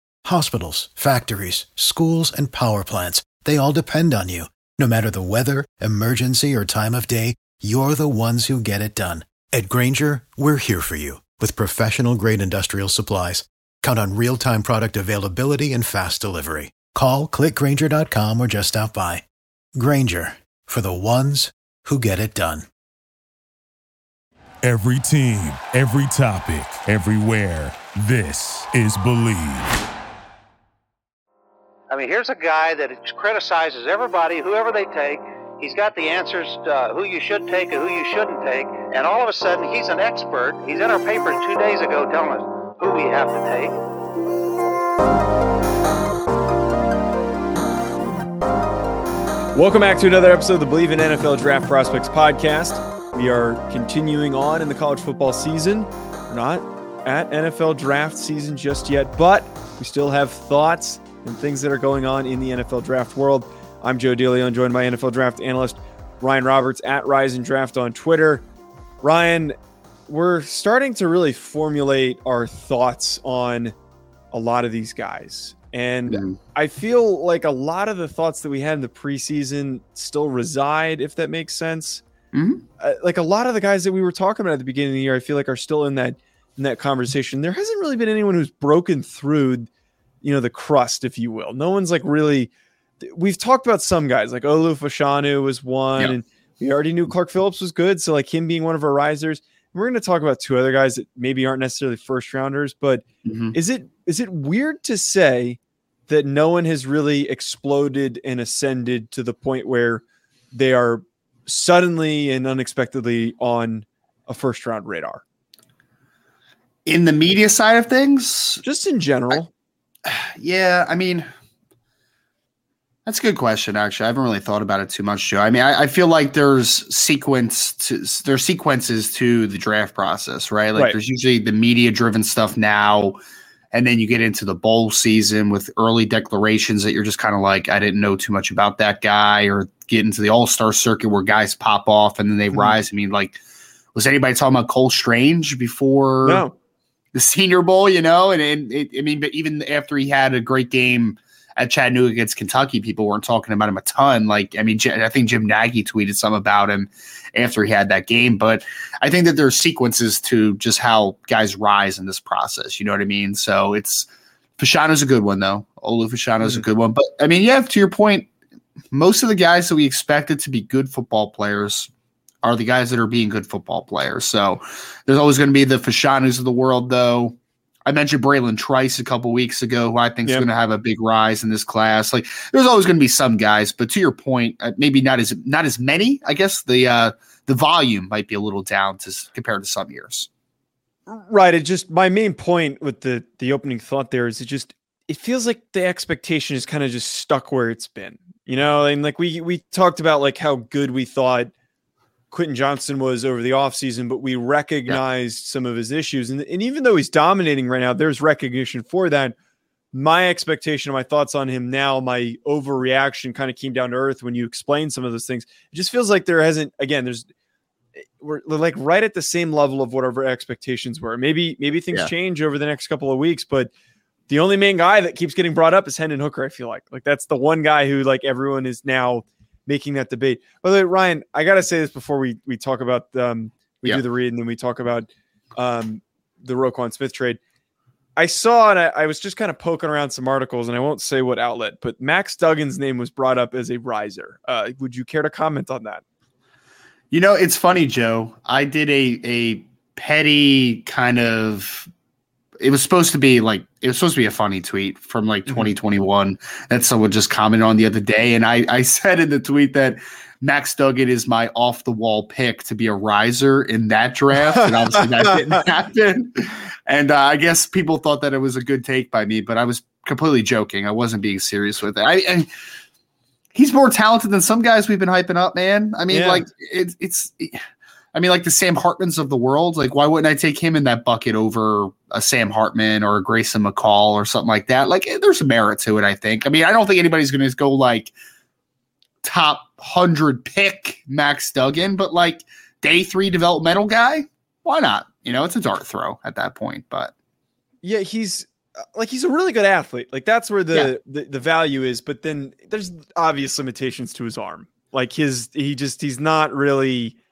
Hospitals, factories, schools, and power plants, they all depend on you. No matter the weather, emergency, or time of day, you're the ones who get it done. At Grainger, we're here for you with professional grade industrial supplies. Count on real time product availability and fast delivery. Call clickgrainger.com or just stop by. Grainger for the ones who get it done. Every team, every topic, everywhere. This is Believe. I mean, here's a guy that criticizes everybody, whoever they take. He's got the answers uh, who you should take and who you shouldn't take. And all of a sudden, he's an expert. He's in our paper two days ago telling us who we have to take. Welcome back to another episode of the Believe in NFL Draft Prospects podcast. We are continuing on in the college football season. We're not at NFL draft season just yet, but we still have thoughts and things that are going on in the NFL draft world. I'm Joe DeLeon, joined by NFL draft analyst Ryan Roberts at Rise and Draft on Twitter. Ryan, we're starting to really formulate our thoughts on a lot of these guys. And yeah. I feel like a lot of the thoughts that we had in the preseason still reside, if that makes sense. Mm-hmm. Uh, like a lot of the guys that we were talking about at the beginning of the year, I feel like are still in that in that conversation. There hasn't really been anyone who's broken through, you know, the crust, if you will. No one's like really. We've talked about some guys like Olu Fashanu was one, yep. and we already knew Clark Phillips was good. So like him being one of our risers. We're going to talk about two other guys that maybe aren't necessarily first rounders, but mm-hmm. is it is it weird to say that no one has really exploded and ascended to the point where they are suddenly and unexpectedly on a first round radar? In the media side of things, just in general. I, yeah, I mean, that's a good question. Actually, I haven't really thought about it too much, Joe. I mean, I, I feel like there's sequence to there's sequences to the draft process, right? Like right. there's usually the media driven stuff now, and then you get into the bowl season with early declarations that you're just kind of like, I didn't know too much about that guy, or get into the All Star circuit where guys pop off and then they mm-hmm. rise. I mean, like, was anybody talking about Cole Strange before no. the Senior Bowl? You know, and, and it, I mean, but even after he had a great game at Chattanooga against Kentucky, people weren't talking about him a ton. Like, I mean, I think Jim Nagy tweeted some about him after he had that game. But I think that there's sequences to just how guys rise in this process. You know what I mean? So it's Fashanu's a good one though. Olu Fashanu's mm-hmm. a good one. But I mean, yeah, to your point, most of the guys that we expected to be good football players are the guys that are being good football players. So there's always going to be the Fashanus of the world, though. I mentioned Bralen Trice a couple weeks ago, who I think is yep. going to have a big rise in this class. Like, there's always going to be some guys, but to your point, uh, maybe not as not as many. I guess the uh, the volume might be a little down to compared to some years. Right. It just my main point with the the opening thought there is it just it feels like the expectation is kind of just stuck where it's been. You know, and like we we talked about like how good we thought Quentin Johnston was over the offseason, but we recognized yeah. some of his issues. And, and even though he's dominating right now, there's recognition for that. My expectation, my thoughts on him now, my overreaction kind of came down to earth when you explain some of those things. It just feels like there hasn't, again, there's, eh, we're like right at the same level of whatever expectations were. Maybe, maybe things yeah. change over the next couple of weeks, but the only main guy that keeps getting brought up is Hendon Hooker. I feel like like that's the one guy who like everyone is now making that debate. By the way, Ryan, I gotta say this before we we talk about um we yeah. do the read and then we talk about um the Roquan Smith trade. I saw and I, I, was just kind of poking around some articles, and I won't say what outlet, but Max Duggan's name was brought up as a riser. Uh, would you care to comment on that? You know, it's funny, Joe. I did a a petty kind of it was supposed to be like it was supposed to be a funny tweet from like mm-hmm. 2021 that someone just commented on the other day, and I I said in the tweet that Max Duggan is my off the wall pick to be a riser in that draft, and obviously that didn't happen. And uh, I guess people thought that it was a good take by me, but I was completely joking. I wasn't being serious with it. I, I he's more talented than some guys we've been hyping up, man. I mean, yeah. like it, it's. It, I mean, like the Sam Hartmans of the world. Like, why wouldn't I take him in that bucket over a Sam Hartman or a Grayson McCall or something like that? Like, eh, there's a merit to it, I think. I mean, I don't think anybody's going to go like top 100 pick Max Duggan, but like day three developmental guy, why not? You know, it's a dart throw at that point, but yeah, he's uh, like he's a really good athlete. Like that's where the, yeah. the the value is. But then there's obvious limitations to his arm. Like his he just he's not really